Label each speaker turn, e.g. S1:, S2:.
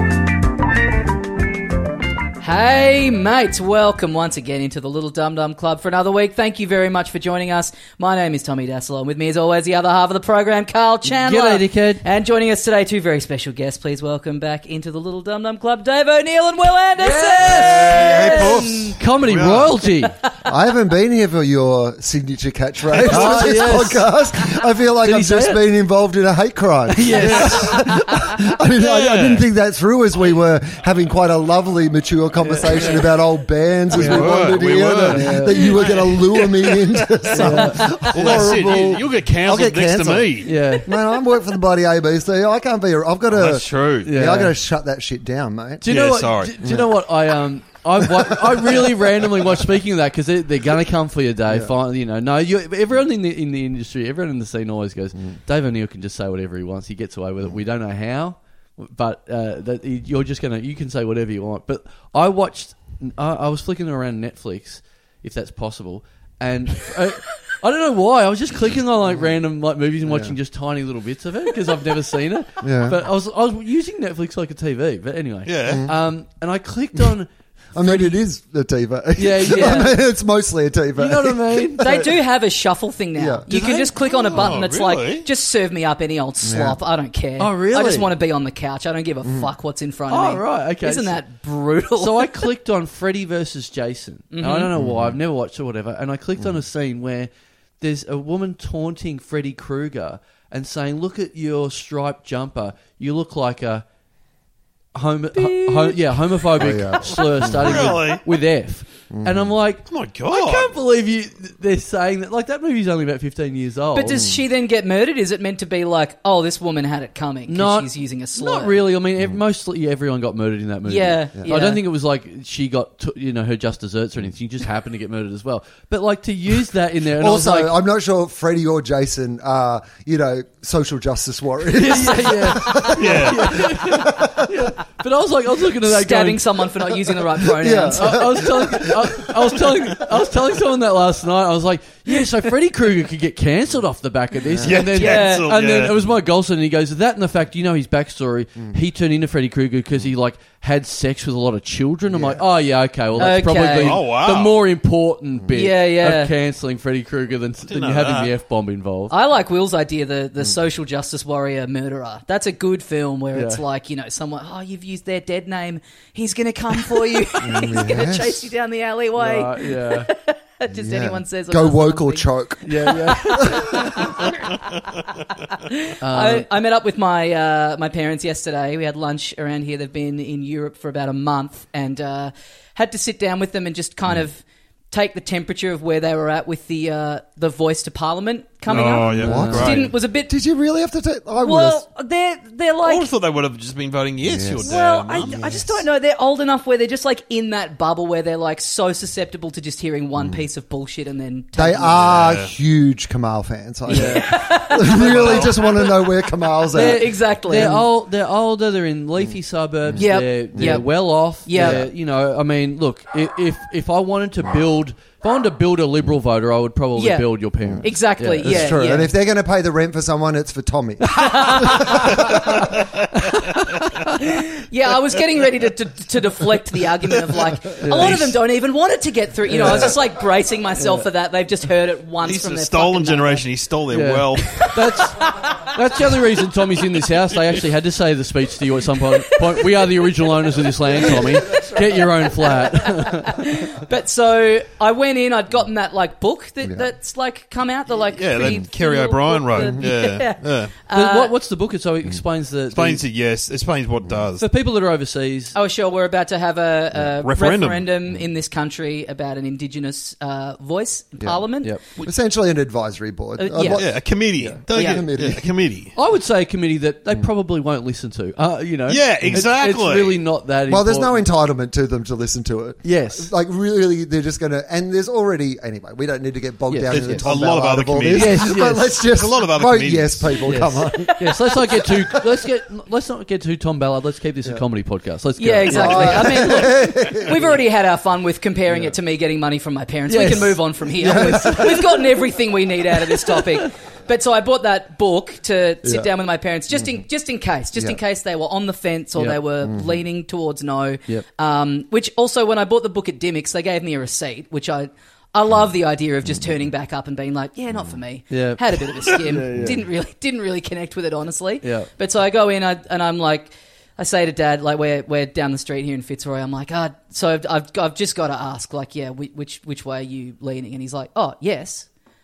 S1: Hey, mates, welcome once again into the Little Dum Dum Club for another week. Thank you very much for joining us. My name is Tommy Dassler, and with me, as always, the other half of the program, Carl Chandler.
S2: G'day, dickhead.
S1: And joining us today, two very special guests. Please welcome back into the Little Dum Dum Club, Dave O'Neill and Will Anderson.
S3: Hey, puffs.
S2: Comedy
S3: We are.
S2: royalty.
S3: I haven't been here for your signature catchphrase
S2: Oh,
S3: on this
S2: yes.
S3: podcast. I feel like
S2: Did he
S3: I've
S2: say
S3: just
S2: it?
S3: been involved in a hate crime.
S2: yes.
S3: I, didn't, I, I
S2: Yeah.
S3: didn't think that through as we were having quite a lovely, mature conversation about old bands as we
S4: were,
S3: wandered
S4: we
S3: in.
S4: were.
S3: and That you were going to lure me into some
S4: Well, that's it.
S3: horrible.
S4: You, will get
S3: I'll
S4: cancelled
S3: get
S4: next
S3: cancelled.
S4: to me.
S2: yeah.
S3: Man, I'm working for the bloody ABC. I can't be. I've got to.
S4: That's true.
S3: Yeah,
S2: Yeah.
S3: I've got to shut that shit down, mate.
S2: Do you
S4: Yeah,
S2: know what?
S4: sorry.
S2: Do, do you know what? I um. I, wa- I really randomly watch speaking of that because they, they're gonna come for your day. Finally, you know, no, you, everyone in the in the industry, everyone in the scene always goes. Dave O'Neill can just say whatever he wants. He gets away with it. We don't know how, but uh, that he- you're just gonna you can say whatever you want. But I watched. I, I was flicking around Netflix, if that's possible, and. I, I don't know why. I was just clicking on like random like movies and watching just tiny little bits of it because I've never seen it.
S3: Yeah.
S2: But I was I was using Netflix like a TV. But anyway,
S4: Yeah. Mhm.
S2: um, and I clicked on.
S3: I mean, it is a TV.
S2: Yeah, yeah.
S3: I mean, it's mostly a TV.
S2: You know what I mean?
S1: They do have a shuffle thing now.
S3: Yeah.
S1: You
S3: Do
S1: can
S2: they?
S1: just click on a button
S4: Oh,
S1: that's
S4: really?
S1: like, just serve me up any old slop. I don't care.
S2: Oh, really?
S1: I just want to be on the couch. I don't give a fuck what's in front of
S2: Oh,
S1: me.
S2: right, okay.
S1: Isn't
S2: So-
S1: that brutal?
S2: so I clicked on Freddy versus Jason. And I don't know why. I've never watched it or whatever. And I clicked on a scene where there's a woman taunting Freddy Krueger and saying, "Look at your striped jumper. You look like a." Homo- ho- ho- yeah, homophobic
S3: Oh, yeah.
S2: slur starting
S4: Really?
S2: with, with F, and I'm like,
S4: Oh my god!
S2: I can't believe you. They're saying that like that movie's only about 15 years old.
S1: But does she then get murdered? Is it meant to be like, oh, this woman had it coming? 'cause
S2: Not-
S1: she's using a slur.
S2: Not really. I mean, ev- mostly everyone got murdered in that movie.
S1: Yeah, Yeah.
S2: I
S1: yeah.
S2: don't think it was like she got t- you know her just desserts or anything. She just happened to get murdered as well. But like to use that in there, and
S3: also,
S2: I was like,
S3: I'm not sure if Freddie or Jason are, you know, social justice warriors.
S2: yeah, yeah, yeah. But I was like, I was looking at that
S1: Stabbing
S2: going,
S1: someone for not using the right pronouns.
S3: Yeah.
S2: I, I was telling, I, I was telling, I was telling someone that last night. I was like, "Yeah, so Freddy Krueger could get cancelled off the back of this."
S4: Yeah,
S2: and then,
S4: cancelled,
S2: and then
S4: yeah. Mm.
S2: it was my Golson, and he goes, "That and the fact, you know, his backstory. He turned into Freddy Krueger because he like had sex with a lot of children." I'm like, "Oh yeah, okay. Well, that's
S1: Okay.
S2: probably
S4: Oh, wow.
S2: the more important bit
S1: Yeah, yeah.
S2: of cancelling Freddy Krueger than, than
S4: know
S2: you having
S4: that.
S2: the f bomb involved."
S1: I like Will's idea, the,
S3: Mm.
S1: the social justice warrior murderer. That's a good film where it's
S2: Yeah.
S1: like, you know, someone, oh, you've used their dead name. He's going to come for you. He's going to
S3: Mm, yes.
S1: chase you down the alleyway.
S2: Right, yeah,
S1: Just
S3: Yeah.
S1: anyone says.
S3: Go
S1: about
S3: woke or
S1: something.
S3: choke.
S2: yeah, yeah.
S1: I, I met up with my uh, my parents yesterday. We had lunch around here. They've been in Europe for about a month, and uh, had to sit down with them and just
S3: Mm.
S1: kind of take the temperature of where they were at with the uh, the voice to Parliament coming
S4: Oh
S1: up.
S4: yeah,
S3: What?
S4: great.
S1: Didn't was a bit.
S3: Did you really have to take? I
S1: well, they're they're
S4: I
S1: like
S4: would have thought they would have just been voting yes. Your
S3: Yes.
S4: dad.
S1: Well,
S4: and
S1: I,
S4: mum.
S1: I just don't know. They're old enough where they're just like in that bubble where they're like so susceptible to just hearing
S4: Mm.
S1: one piece of bullshit and then
S3: would have. They
S1: taking it.
S3: are huge Kamal fans. I think. they really just want to know where Kamal's
S1: Yeah,
S3: at.
S1: exactly.
S2: They're old. They're older. They're in leafy suburbs.
S1: Mm. Yep.
S2: They're, they're
S1: Yep.
S2: well off.
S1: Yep.
S2: They're, you know, I mean, look, i- if if I wanted to build, if I wanted to build a liberal voter, I would probably
S1: Yeah.
S2: build your parents.
S1: Exactly.
S2: Yeah.
S3: It's
S1: Yeah,
S3: true.
S1: yeah.
S3: And if they're going to pay the rent for someone, it's for Tommy.
S1: Yeah, I was getting ready to, to, to deflect the argument of like a lot of them don't even want it to get through. You know, I was just like bracing myself for that. They've just heard it once
S4: He's
S1: from
S4: the
S1: their
S4: stolen
S1: fucking
S4: generation. He stole their
S2: Yeah.
S4: wealth.
S2: That's that's the only reason Tommy's in this house. They actually had to say the speech to you at some point. point we are the original owners of this land, Tommy. Get your own
S1: Uh,
S2: flat.
S1: But so I went in. I'd gotten that like book that,
S3: Yeah.
S1: that's like come out. The like
S4: Yeah,
S1: pretty
S4: that Kerry
S1: thin little
S4: O'Brien
S1: book
S4: wrote.
S1: that-
S4: Yeah. yeah.
S2: But what, what's the book? It so it explains the
S4: Explains
S2: the,
S4: it, yes. Explains what does.
S2: for people that are overseas.
S1: Oh, sure. We're about to have a, a referendum.
S4: Referendum.
S1: in this country about an Indigenous uh, voice in Parliament.
S2: Yep.
S3: Essentially, an advisory board.
S1: Uh,
S3: I'd
S1: yeah.
S3: like-
S4: Yeah, a committee. Don't
S1: Yeah.
S4: you-
S3: Committee.
S4: yeah, a committee.
S2: I would say a committee that
S1: Mm.
S2: they probably won't listen to. Uh, you know,
S4: Yeah,
S2: It's- It's,
S4: exactly.
S2: really not that.
S3: Well, there's no
S2: important.
S3: entitlement to them to listen to it.
S2: Yes.
S3: Like, really, they're just going to. And there's already. Anyway, we don't need to get bogged
S2: Yeah.
S3: down
S2: There's
S3: in the
S4: a
S3: Tom
S4: lot of
S3: Ballard
S4: other
S3: all
S4: comedians.
S3: this.
S2: Yes, yes.
S3: But let's just
S4: a lot of other
S3: vote
S4: comedians.
S3: yes, people.
S2: Yes.
S3: Come on.
S2: yes, let's not get too. Let's get. Let's not get too Tom Ballard. Let's keep this a comedy podcast. Let's.
S1: Yeah,
S2: go.
S1: exactly. I mean, look, we've already had our fun with comparing it to me getting money from my parents. We
S2: Yes.
S1: can move on from here. We've, we've gotten everything we need out of this topic. But so I bought that book to sit
S3: Yeah.
S1: down with my parents, just in just in case, just in
S3: Yeah.
S1: case they were on the fence or
S2: Mm-hmm. Yeah. Mm-hmm.
S1: they were leaning towards no.
S2: Yep.
S1: Um, which also, when I bought the book at Dimmicks, they gave me a receipt, which I. I love the idea of just turning back up and being like, "Yeah, not for me."
S2: Mm. Yeah.
S1: had a bit of a skim. Didn't really, didn't really connect with it honestly.
S2: Yeah.
S1: But so I go in I, and I'm like, I say to Dad, like we're we're down the street here in Fitzroy. I'm like, ah, so I've I've, I've just got to ask, like, yeah, whi- which which way are you leaning? And he's like, oh, yes.